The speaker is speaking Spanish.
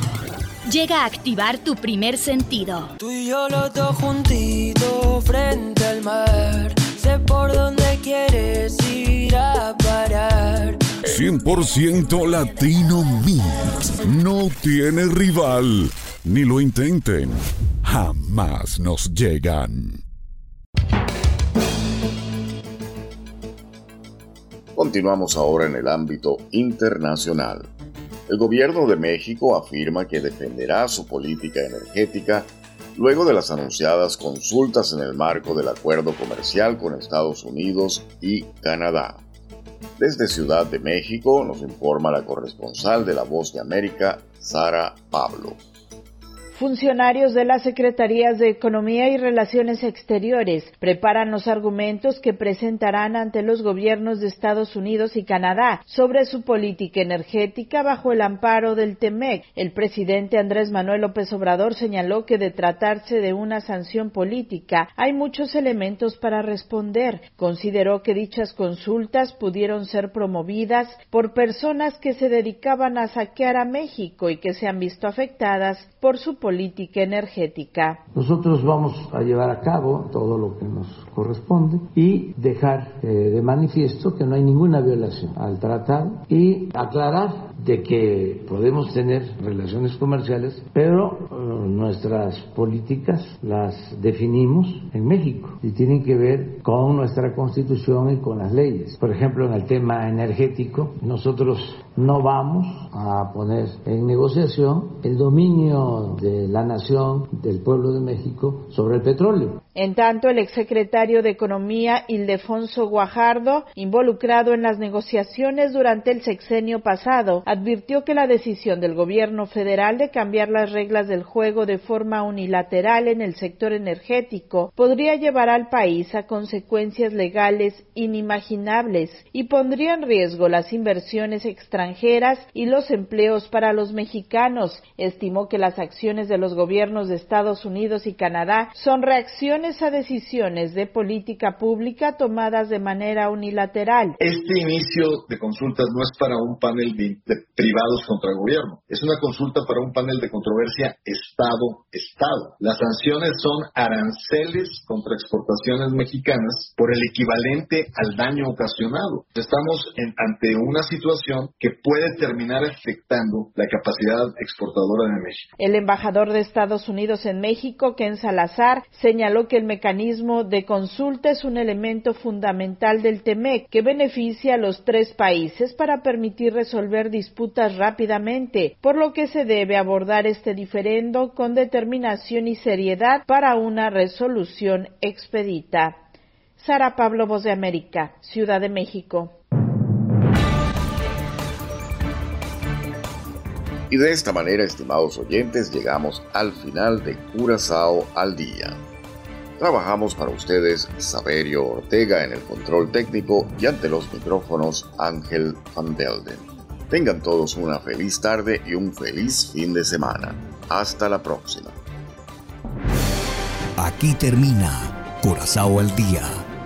Llega a activar tu primer sentido. Tú y yo los dos juntitos 100% Latino Mix. No tiene rival. Ni lo intenten. Jamás nos llegan. Continuamos ahora en el ámbito internacional. El gobierno de México afirma que defenderá su política energética luego de las anunciadas consultas en el marco del acuerdo comercial con Estados Unidos y Canadá. Desde Ciudad de México nos informa la corresponsal de La Voz de América, Sara Pablo. Funcionarios de las Secretarías de Economía y Relaciones Exteriores preparan los argumentos que presentarán ante los gobiernos de Estados Unidos y Canadá sobre su política energética bajo el amparo del TEMEC. El presidente Andrés Manuel López Obrador señaló que de tratarse de una sanción política hay muchos elementos para responder. Consideró que dichas consultas pudieron ser promovidas por personas que se dedicaban a saquear a México y que se han visto afectadas por su política energética. Nosotros vamos a llevar a cabo todo lo que nos corresponde y dejar eh, de manifiesto que no hay ninguna violación al tratado y aclarar de que podemos tener relaciones comerciales, pero eh, nuestras políticas las definimos en México y tienen que ver con nuestra constitución y con las leyes. Por ejemplo, en el tema energético, nosotros no vamos a poner en negociación el dominio de la nación, del pueblo de México, sobre el petróleo. En tanto, el exsecretario de Economía, Ildefonso Guajardo, involucrado en las negociaciones durante el sexenio pasado, advirtió que la decisión del gobierno federal de cambiar las reglas del juego de forma unilateral en el sector energético podría llevar al país a consecuencias legales inimaginables y pondría en riesgo las inversiones extranjeras y los empleos para los mexicanos. Estimó que las acciones de los gobiernos de Estados Unidos y Canadá son reacciones a decisiones de política pública tomadas de manera unilateral. Este inicio de consultas no es para un panel de, privados contra el gobierno, es una consulta para un panel de controversia Estado-Estado. Las sanciones son aranceles contra exportaciones mexicanas por el equivalente al daño ocasionado. Estamos ante una situación que puede terminar afectando la capacidad exportadora de México. El embajador de Estados Unidos en México, Ken Salazar, señaló que el mecanismo de consulta es un elemento fundamental del TEMEC que beneficia a los tres países para permitir resolver disputas rápidamente, por lo que se debe abordar este diferendo con determinación y seriedad para una resolución expedita. Sara Pablo, Voz de América, Ciudad de México. Y de esta manera, estimados oyentes, llegamos al final de Curazao al Día. Trabajamos para ustedes Saberio Ortega en el control técnico y ante los micrófonos Ángel Van Delden. Tengan todos una feliz tarde y un feliz fin de semana. Hasta la próxima. Aquí termina Corazao al Día,